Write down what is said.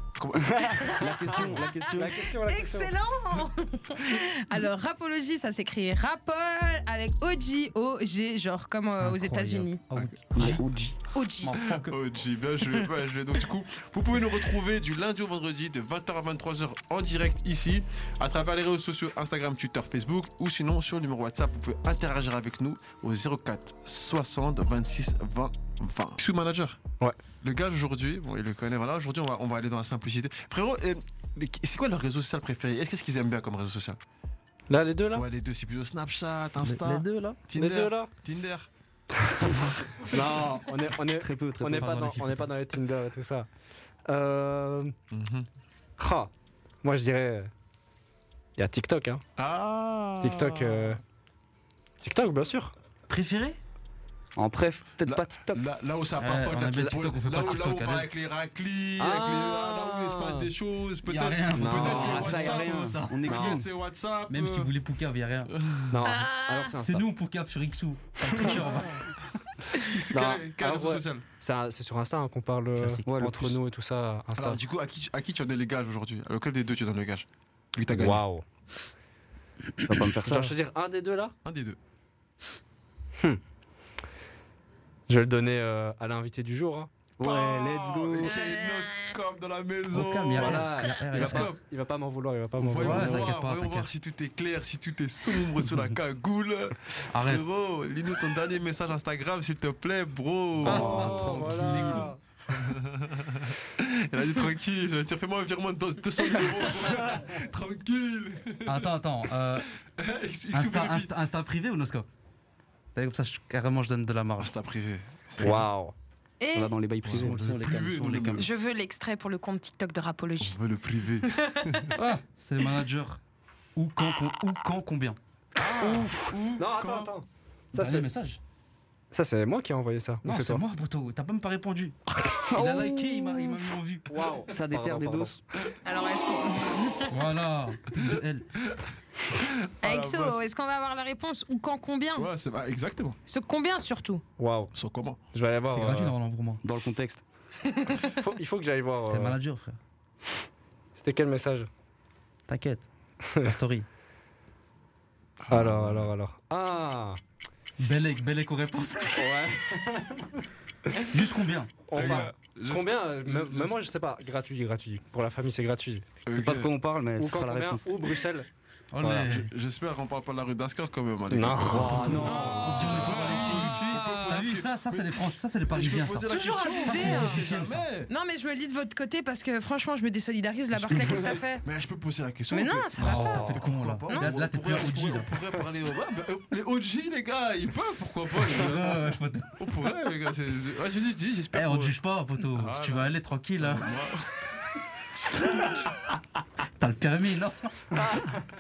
La question, la question. La question, la question. Excellent Alors, rapologie, ça s'écrit rapol avec OG, OG, genre comme euh, aux Incroyable. États-Unis. Ah oui. euh, OG. M'en fous. Oh, G, bien joué, bien joué. Donc, du coup, vous pouvez nous retrouver du lundi au vendredi de 20h à 23h en direct ici, à travers les réseaux sociaux Instagram, Twitter, Facebook, ou sinon sur le numéro WhatsApp, vous pouvez interagir avec nous au 04 60 26 20 20. Je suis manager. Ouais. Le gars aujourd'hui, bon, il le connaît, voilà. Aujourd'hui, on va, on va aller dans la simplicité. Frérot, euh, c'est quoi leur réseau social préféré Est-ce qu'est-ce qu'ils aiment bien comme réseau social Là, les deux là Ouais, les deux, c'est plutôt Snapchat, Les- Insta, Les deux là Les Ah. deux Tinder. là Tinder. Non, on est, on est, Très peu, très on peu. est pas Pardon, dans, l'équipe. on est pas dans les Tinder et tout ça. Euh. Mhm. ah, moi je dirais. Il y a TikTok, hein. Ah TikTok. euh, TikTok, bien sûr. Préféré En bref, peut-être La- pas TikTok. Là, là où ça Ouais, parle pas on de la a bien le people, TikTok, on fait là pas où, de là où on TikTok, parle à avec les raclis, Ah. avec les, là où il se passe des choses, Y a rien. peut-être. Non, peut-être c'est Ah, ça, y a WhatsApp, rien. ça. On est Non. clean. Peut-être c'est WhatsApp. Même euh, si vous voulez Poucave, y a rien. Non, Ah, alors c'est C'est Insta. nous on Poucave sur Xou. Enfin, tricheur, on va- c'est Non, quel, quel ah, réseau ouais. social C'est un- c'est sur Insta hein, qu'on parle euh, Classique. Ouais, le entre plus. nous et tout ça. Insta. Alors, du coup, à qui, tu- à qui tu as donné le gage aujourd'hui À Lequel des deux tu donnes le gage Lui, t'as gagné. Waouh. Tu vas pas me faire Je ça. dois choisir un des deux là Un des deux. Je vais le donner euh, à l'invité du jour. hein. Ouais, let's go. Il y a une scope dans la maison. Au calme, y a rien. Voilà. Y a rien, y a La rien. scope. Il va pas m'en vouloir, il va pas m'en Voyons Ouais, vouloir. t'inquiète voir, pas, voyons voir t'inquiète. si tout est clair, si tout est sombre sur la cagoule. Arrête. Frérot, lis-nous ton dernier message Instagram, s'il te plaît, bro. Ah. Oh, voilà. Il a dit tranquille, j'ai dit, fais-moi un virement de 200 000 euros. tranquille. Attends, attends. euh, Ex- ex- Insta, oublie- Insta- Insta privé ou Noscope T'as vu, Comme ça, je- carrément, je donne de la marge. Insta privé. Waouh. Et On va dans les bails privés. Ils sont les cams, ils sont les cams. je veux l'extrait pour le compte TikTok de Rapologie. On veut le privé. Ah, c'est le manager. Ou quand, con- ou quand, combien Ouf. Non, attends, attends. Ça, Dernier c'est- message. Ça, c'est moi qui ai envoyé ça. ou Non, c'est toi moi, Boto. T'as même pas répondu. Il Oh. a liké, il m'a il m'a mis en vue. Waouh. Ça Pardon, déterre des pardon. doses. Alors, est-ce qu'on. Voilà. Type de L. Ah, Avec ça, boss. est-ce qu'on va avoir la réponse Ou quand combien Ouais, c'est bah, exactement. Ce combien surtout Waouh. Sans comment Je vais aller voir. C'est gratuit euh, normalement pour moi. Dans le contexte. faut- il faut que j'aille voir. T'es euh, manager, frère. C'était quel message T'inquiète. Ta story. Alors, alors, alors. Ah Belek, Belek aux réponses. Ouais. Juste combien On Les va. gars, je- Combien euh, je- même, je- même moi, je sais pas. Gratuit, gratuit. Pour la famille, c'est gratuit. Je Ok. sais pas de quoi on parle, mais Ou ce quand sera la combien réponse. Ou Bruxelles Oh Voilà, là. Je- J'espère qu'on parle pas de la rue d'Ascard quand même. hein, les Non. gars. Oh, Ah, non. non. Si on est pas Ah. ici tout de suite. T'as vu ça Ça, c'est les Français, ça, c'est les Je peux Parisiens, ça. poser la Toujours question, abusé, mais hein. je sais jamais. Non, mais je me lis de votre côté parce que franchement, je me désolidarise. La Barclay, qu'est-ce que t'as fait Mais je peux poser la question. Mais non, ça va Oh, pas. t'as fait le con là. Pourquoi pas Là, On là, t'es plus pourrait- on OG pourrait- là. On pourrait parler aux ouais, bah, euh, Les OG, les gars, ils peuvent, pourquoi pas Ouais, je- ouais, je peux te- On pourrait, les gars. c'est- c'est- Ouais, je je dis, Eh, j'espère. on qu'on- te juge pas, poteau. Ah, si tu non. veux aller tranquille, Moi- hein. t'as le permis, non